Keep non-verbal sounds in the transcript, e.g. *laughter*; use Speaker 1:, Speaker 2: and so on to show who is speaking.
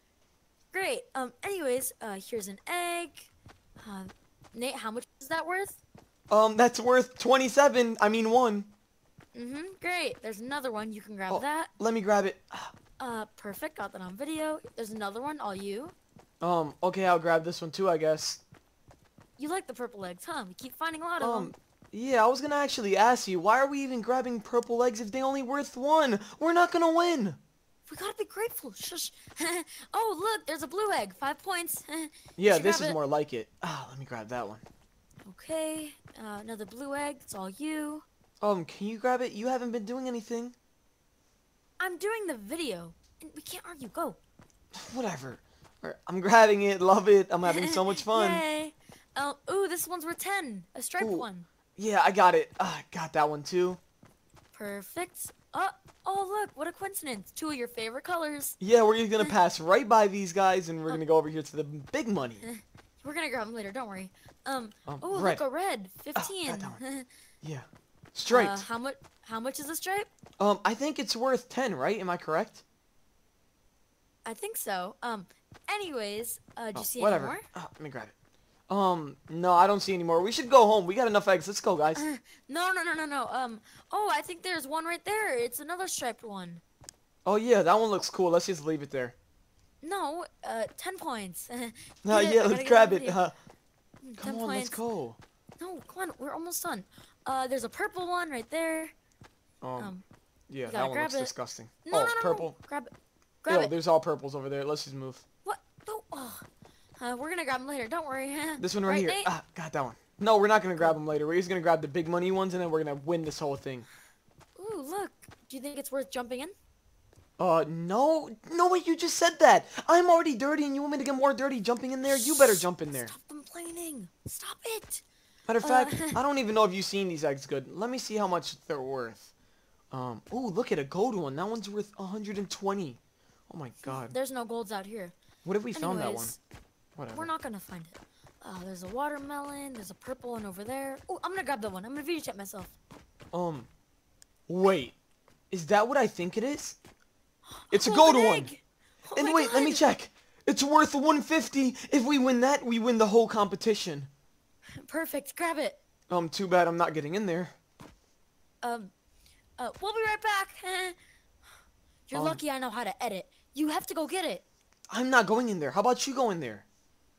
Speaker 1: Great. Um. Anyways, uh, here's an egg. Uh, Nate, how much is that worth?
Speaker 2: Um, that's worth 27. I mean, one.
Speaker 1: Mm-hmm. Great. There's another one. You can grab
Speaker 2: Oh,
Speaker 1: that.
Speaker 2: Let me grab it. *sighs*
Speaker 1: Uh, perfect. Got that on video. There's another one. All you.
Speaker 2: Um, okay, I'll grab this one too, I guess.
Speaker 1: You like the purple eggs, huh? We keep finding a lot of
Speaker 2: Um,
Speaker 1: them.
Speaker 2: yeah, I was gonna actually ask you, why are we even grabbing purple eggs if they only worth one? We're not gonna win.
Speaker 1: We gotta be grateful. Shush. *laughs* oh, look. There's a blue egg. Five points. *laughs*
Speaker 2: Yeah, this is
Speaker 1: it.
Speaker 2: more like it. Ah, let me grab that one.
Speaker 1: okay. Uh, another blue egg. It's all you.
Speaker 2: Um, can you grab it? You haven't been doing anything.
Speaker 1: I'm doing the video. And we can't argue. Go. *sighs*
Speaker 2: Whatever. I'm grabbing it. Love it. I'm having so much *laughs* fun.
Speaker 1: Oh, ooh, this one's worth 10. A striped
Speaker 2: Ooh.
Speaker 1: one.
Speaker 2: Yeah, I got it. Ah, got that one too.
Speaker 1: Perfect. Oh, oh, look. What a coincidence. Two of your favorite colors.
Speaker 2: Yeah, we're just gonna *laughs* pass right by these guys and we're gonna go over here to the big money. *laughs*
Speaker 1: We're gonna grab them later. Don't worry. Um.
Speaker 2: Um,
Speaker 1: oh,
Speaker 2: red.
Speaker 1: look, a red. 15.
Speaker 2: that *laughs* Yeah.
Speaker 1: Uh,
Speaker 2: Striped.
Speaker 1: how much? How much is a stripe?
Speaker 2: Um, I think it's worth 10, right? Am I correct?
Speaker 1: I think so. Um. Anyways, uh, do
Speaker 2: Oh,
Speaker 1: you see
Speaker 2: whatever.
Speaker 1: any more?
Speaker 2: Ah, let me grab it. Um, no, I don't see any more. We should go home. We got enough eggs. Let's go, guys.
Speaker 1: No, no, no, no, no. Um. Oh, I think there's one right there. It's another striped one.
Speaker 2: Oh, yeah, that one looks cool. Let's just leave it there.
Speaker 1: No. Uh, ten points. *laughs* *laughs* Get
Speaker 2: yeah, let's grab it. Uh, come on, let's
Speaker 1: points.
Speaker 2: go.
Speaker 1: No, come on. We're almost done. Uh, there's a purple one right there.
Speaker 2: Um,
Speaker 1: Um.
Speaker 2: yeah, that one looks
Speaker 1: it.
Speaker 2: disgusting.
Speaker 1: No,
Speaker 2: oh,
Speaker 1: no, no,
Speaker 2: purple.
Speaker 1: no. Grab it. Grab
Speaker 2: Yo,
Speaker 1: it.
Speaker 2: there's all purples over there. Let's just move.
Speaker 1: What? No. Oh. Uh, we're gonna grab them later. Don't worry. *laughs*
Speaker 2: This one right, here.
Speaker 1: Nate?
Speaker 2: Ah, got that one. No, we're not gonna grab them later. We're just gonna grab the big money ones, and then we're gonna win this whole thing.
Speaker 1: Ooh, look. Do you think it's worth jumping in?
Speaker 2: Uh, no, no way. You just said that. I'm already dirty, and you want me to get more dirty jumping in there? You better jump in there.
Speaker 1: Stop complaining. Stop it.
Speaker 2: Matter of
Speaker 1: Uh,
Speaker 2: fact, *laughs* I don't even know if you've seen these eggs good. Let me see how much they're worth. Um, ooh, look at a gold one. That one's worth 120. Oh my god.
Speaker 1: There's no golds out here.
Speaker 2: What if we found that one? Whatever.
Speaker 1: We're not gonna find it. Uh, there's a watermelon. There's a purple one over there. Oh, I'm gonna grab that one. I'm gonna videotape myself.
Speaker 2: Um, wait. Is that what I think it is? *gasps* It's a gold one.
Speaker 1: Oh
Speaker 2: And wait, let me check. It's worth 150. If we win that, we win the whole competition.
Speaker 1: Perfect. Grab it.
Speaker 2: Um, too bad I'm not getting in there.
Speaker 1: Um, uh, we'll be right back. *laughs* You're
Speaker 2: Um,
Speaker 1: lucky I know how to edit. You have to go get it.
Speaker 2: I'm not going in there. How about you go in there?